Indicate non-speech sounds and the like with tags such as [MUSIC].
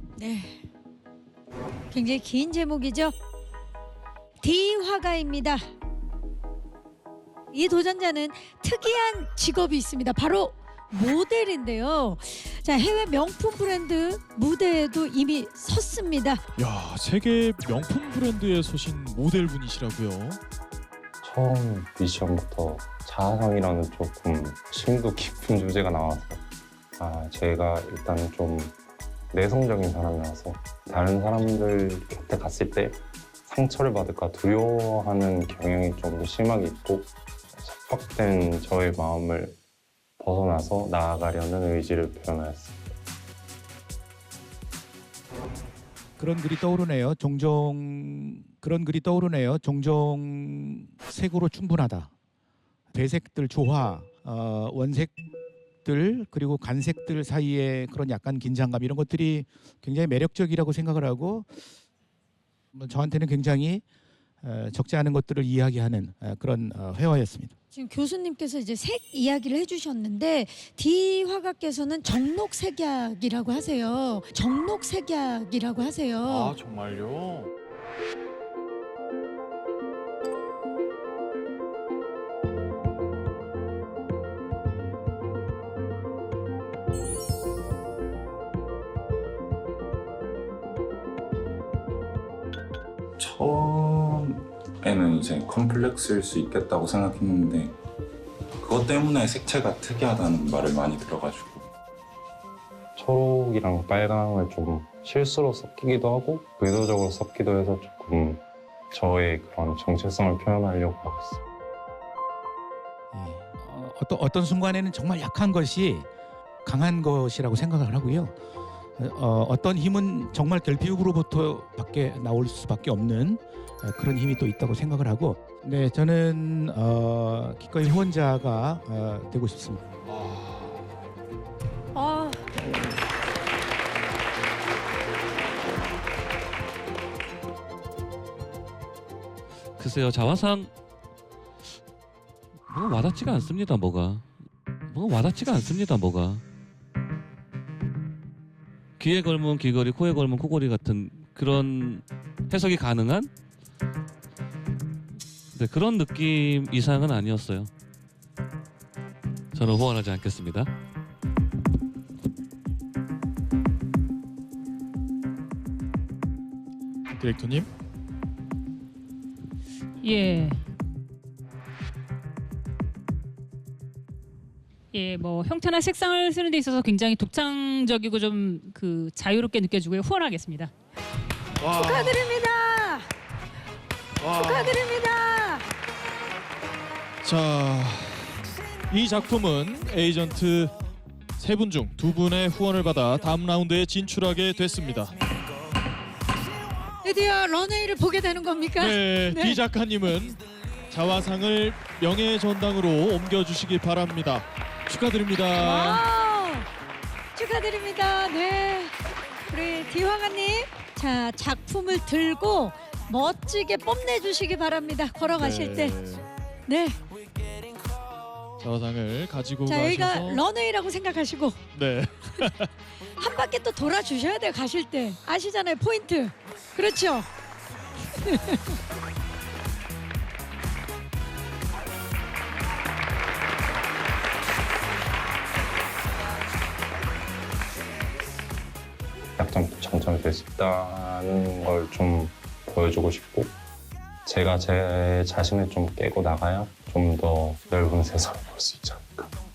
네. 굉장히 긴 제목이죠. 디화가입니다. 이 도전자는 특이한 직업이 있습니다. 바로 모델인데요. 자, 해외 명품 브랜드 무대에도 이미 섰습니다. 야, 세계 명품 브랜드에 소신 모델분이시라고요. 처음 미션부터 자아상이라는 조금 심도 깊은 [LAUGHS] 주제가 나와서 아 제가 일단 좀 내성적인 사람이라서 다른 사람들 곁에 갔을 때 상처를 받을까 두려워하는 경향이 좀 심하게 있고 척박된 저의 마음을 벗어나서 나아가려는 의지를 표현하였습니다. 그런 글이 떠오르네요. 종종 그런 글이 떠오르네요. 종종 색으로 충분하다. 배색들 조화, 어, 원색들 그리고 간색들 사이에 그런 약간 긴장감 이런 것들이 굉장히 매력적이라고 생각을 하고 뭐 저한테는 굉장히 어, 적지 않은 것들을 이야기하는 어, 그런 어, 회화였습니다. 지금 교수님께서 이제 색 이야기를 해주셨는데 디화가께서는 정록색약이라고 하세요. 정록색약이라고 하세요. 정말요? 처음 에는 이제 컴플렉스일 수 있겠다고 생각했는데 그것 때문에 색채가 특이하다는 말을 많이 들어가지고 초록이랑 빨강을 좀 실수로 섞이기도 하고 의도적으로 섞기도 해서 조금 저의 그런 정체성을 표현하려고 하고 있어요. 예. 어, 어떤 어떤 순간에는 정말 약한 것이 강한 것이라고 생각을 하고요. 어, 어떤 힘은 정말 결핍으로부터 밖에 나올 수밖에 없는 어, 그런 힘이 또 있다고 생각을 하고, 네 저는 어, 기꺼이 후원자가 어, 되고 싶습니다. 아, 글쎄요 자화상 뭐가 와닿지가 않습니다 뭐가. 뭐가 와닿지가 않습니다 뭐가 귀에 걸면 귀걸이 코에 걸면 코걸이 같은 그런 해석이 가능한 네, 그런 느낌 이상은 아니었어요 저는 후원하지 않겠습니다 디렉터님. 예. 예, 뭐 형태나 색상을 쓰는 데 있어서 굉장히 독창적이고 좀 그 자유롭게 느껴지고요. 후원하겠습니다. 와, 축하드립니다. 와. 축하드립니다. 자, 이 작품은 에이전트 세 분 중 두 분의 후원을 받아 다음 라운드에 진출하게 됐습니다. 드디어 런웨이를 보게 되는 겁니까? 네, 네. 디 작가님은 자화상을 명예 전당으로 옮겨주시기 바랍니다. 축하드립니다. 와우. 축하드립니다. 네. 우리 디화가님. 자, 작품을 들고 멋지게 뽐내주시기 바랍니다. 걸어가실 때. 네. 자화상을 가지고 자, 여기가 가셔서 런웨이라고 생각하시고 네. [LAUGHS] 한 바퀴 또 돌아주셔야 돼요. 가실 때. 아시잖아요. 포인트. 그렇죠. [LAUGHS] 있다는 걸 좀 보여주고 싶고 제가 제 자신을 좀 깨고 나가야 좀 더 넓은 세상을 볼 수 있지 않을까.